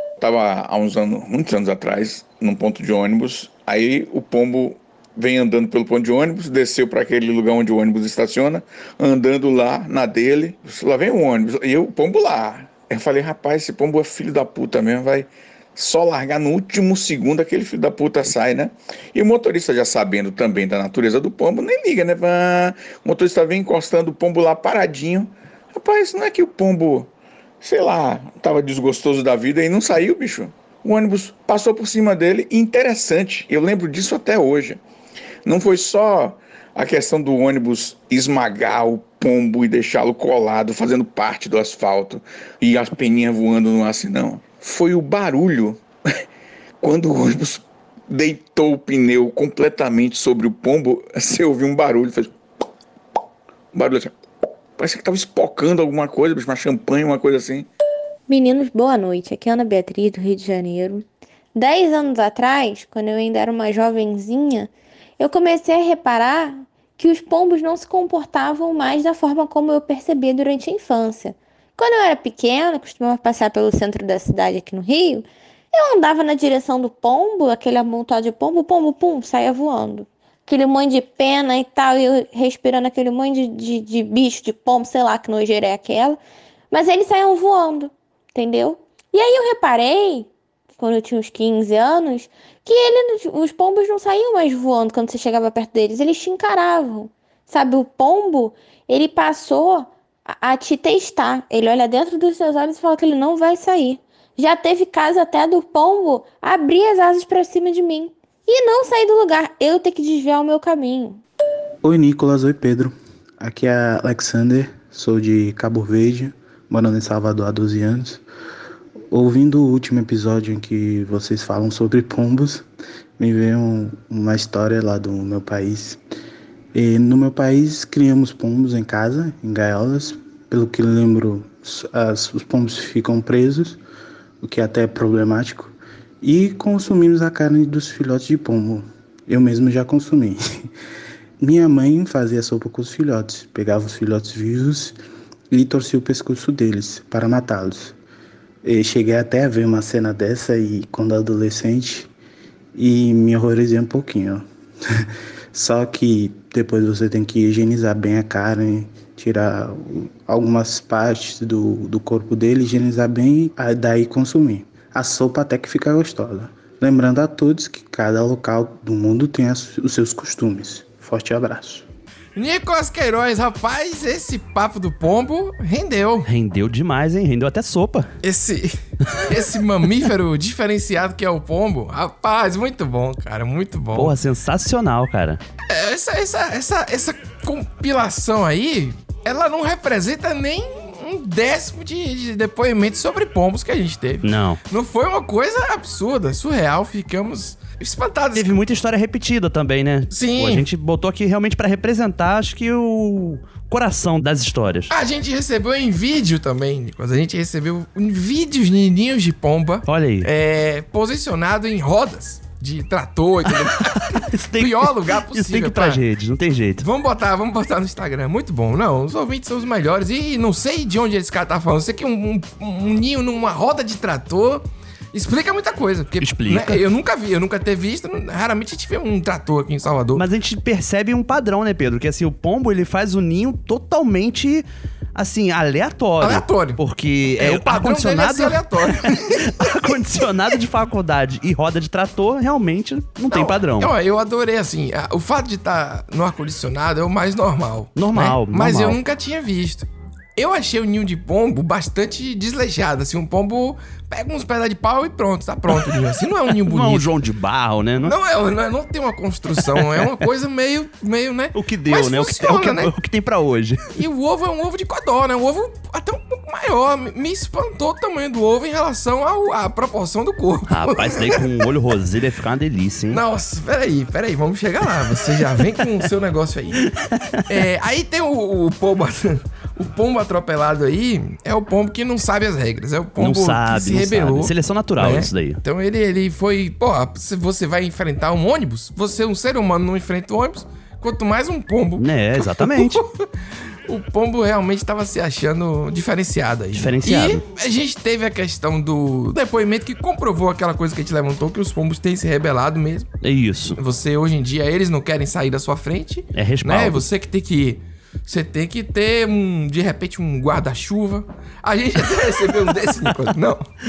Estava há uns anos, muitos anos atrás, num ponto de ônibus, aí o pombo vem andando pelo ponto de ônibus, desceu para aquele lugar onde o ônibus estaciona, andando lá na dele. Lá vem o ônibus, e eu, pombo lá. Eu falei, rapaz, esse pombo é filho da puta mesmo, vai só largar no último segundo, aquele filho da puta sai, né? E o motorista, já sabendo também da natureza do pombo, nem liga, né? O motorista vem encostando o pombo lá paradinho. Rapaz, não é que o pombo, sei lá, estava desgostoso da vida e não saiu, bicho? O ônibus passou por cima dele, interessante, eu lembro disso até hoje. Não foi só a questão do ônibus esmagar o pombo e deixá-lo colado, fazendo parte do asfalto e as peninhas voando no ar, assim, não. Foi o barulho quando o ônibus deitou o pneu completamente sobre o pombo, você ouviu um barulho, fez um barulho assim, parece que estava espocando alguma coisa, uma champanhe, uma coisa assim. Meninos, boa noite. Aqui é Ana Beatriz do Rio de Janeiro. Dez anos atrás, quando eu ainda era uma jovenzinha, eu comecei a reparar que os pombos não se comportavam mais da forma como eu percebia durante a infância. Quando eu era pequena, costumava passar pelo centro da cidade aqui no Rio, eu andava na direção do pombo, aquele amontoado de pombo, pombo, pum, saia voando. Aquele monte de pena e tal, e eu respirando aquele monte de, de, de bicho, de pombo, sei lá que nojeira é aquela. Mas eles saiam voando, entendeu? E aí eu reparei quando eu tinha uns 15 anos, que ele, os pombos não saíam mais voando quando você chegava perto deles, eles te encaravam. Sabe, o pombo, ele passou a, a te testar. Ele olha dentro dos seus olhos e fala que ele não vai sair. Já teve caso até do pombo abrir as asas para cima de mim e não sair do lugar, eu ter que desviar o meu caminho. Oi, Nicolas. Oi, Pedro. Aqui é Alexander, sou de Cabo Verde, morando em Salvador há 12 anos ouvindo o último episódio em que vocês falam sobre pombos, me veio um, uma história lá do meu país. E no meu país criamos pombos em casa, em gaiolas. Pelo que lembro, as, os pombos ficam presos, o que até é problemático. E consumimos a carne dos filhotes de pombo. Eu mesmo já consumi. Minha mãe fazia sopa com os filhotes, pegava os filhotes vivos e torcia o pescoço deles para matá-los. Eu cheguei até a ver uma cena dessa e quando adolescente e me horrorizei um pouquinho. Só que depois você tem que higienizar bem a carne, tirar algumas partes do, do corpo dele, higienizar bem, daí consumir. A sopa até que fica gostosa. Lembrando a todos que cada local do mundo tem as, os seus costumes. Forte abraço. Nicolas Queiroz, rapaz, esse papo do pombo rendeu. Rendeu demais, hein? Rendeu até sopa. Esse esse mamífero diferenciado que é o pombo, rapaz, muito bom, cara, muito bom. É, Porra, sensacional, cara. Essa, essa, essa, essa compilação aí, ela não representa nem um décimo de, de depoimento sobre pombos que a gente teve. Não. Não foi uma coisa absurda, surreal, ficamos espantados. Teve muita história repetida também, né? assim. Sim. Pô, a gente botou aqui realmente para representar, acho que o coração das histórias. A gente recebeu em vídeo também, Nicolas. A gente recebeu em vídeos nininhos de pomba. Olha aí. É, posicionado em rodas de trator e tudo. tem, Pior lugar possível. Isso tem que pra... pra gente, não tem jeito. Vamos botar, vamos botar no Instagram. Muito bom. Não, os ouvintes são os melhores. E não sei de onde esse cara tá falando. Sei que um, um, um ninho numa roda de trator explica muita coisa. Porque, Explica. Né, eu nunca vi, eu nunca ter visto. Não, raramente a gente vê um trator aqui em Salvador. Mas a gente percebe um padrão, né, Pedro? Que assim, o pombo ele faz o ninho totalmente. Assim, aleatório. Aleatório. Porque é, é o ar-condicionado. É aleatório. ar-condicionado de faculdade e roda de trator realmente não, não tem padrão. Eu, eu adorei, assim. A, o fato de estar tá no ar-condicionado é o mais normal. Normal, né? normal. Mas eu nunca tinha visto. Eu achei o ninho de pombo bastante desleixado, assim, um pombo pega uns pedaços de pau e pronto, tá pronto. o ninho. Assim, não é um ninho Não é um bonito. João de Barro, né? Não- Não é, não, é- não tem uma construção, é uma coisa meio, meio, né? O que deu, Mas né? O que- funciona, o, que, né? o que tem pra hoje. E o ovo é um ovo de codó, né? Um ovo até um pouco maior. Me- Me espantou o tamanho do ovo em relação ao- à proporção do corpo. Rapaz, isso daí com um olho rosé deve ficar uma delícia, hein? Nossa, peraí, peraí, vamos chegar lá. Você já vem com o seu negócio aí. É, aí tem o, o pombo. O pombo atropelado aí é o pombo que não sabe as regras. É o pombo não sabe, que se não rebelou. sabe. Seleção natural né? isso daí. Então ele, ele foi. Porra, se você vai enfrentar um ônibus, você, um ser humano, não enfrenta o ônibus, quanto mais um pombo. É, exatamente. O pombo realmente estava se achando diferenciado aí. Diferenciado. E a gente teve a questão do depoimento que comprovou aquela coisa que a gente levantou, que os pombos têm se rebelado mesmo. É isso. Você, hoje em dia, eles não querem sair da sua frente. É respaldo. Né? Você que tem que. Você tem que ter um, de repente, um guarda-chuva. A gente até recebeu um desse, Nicolas. Não.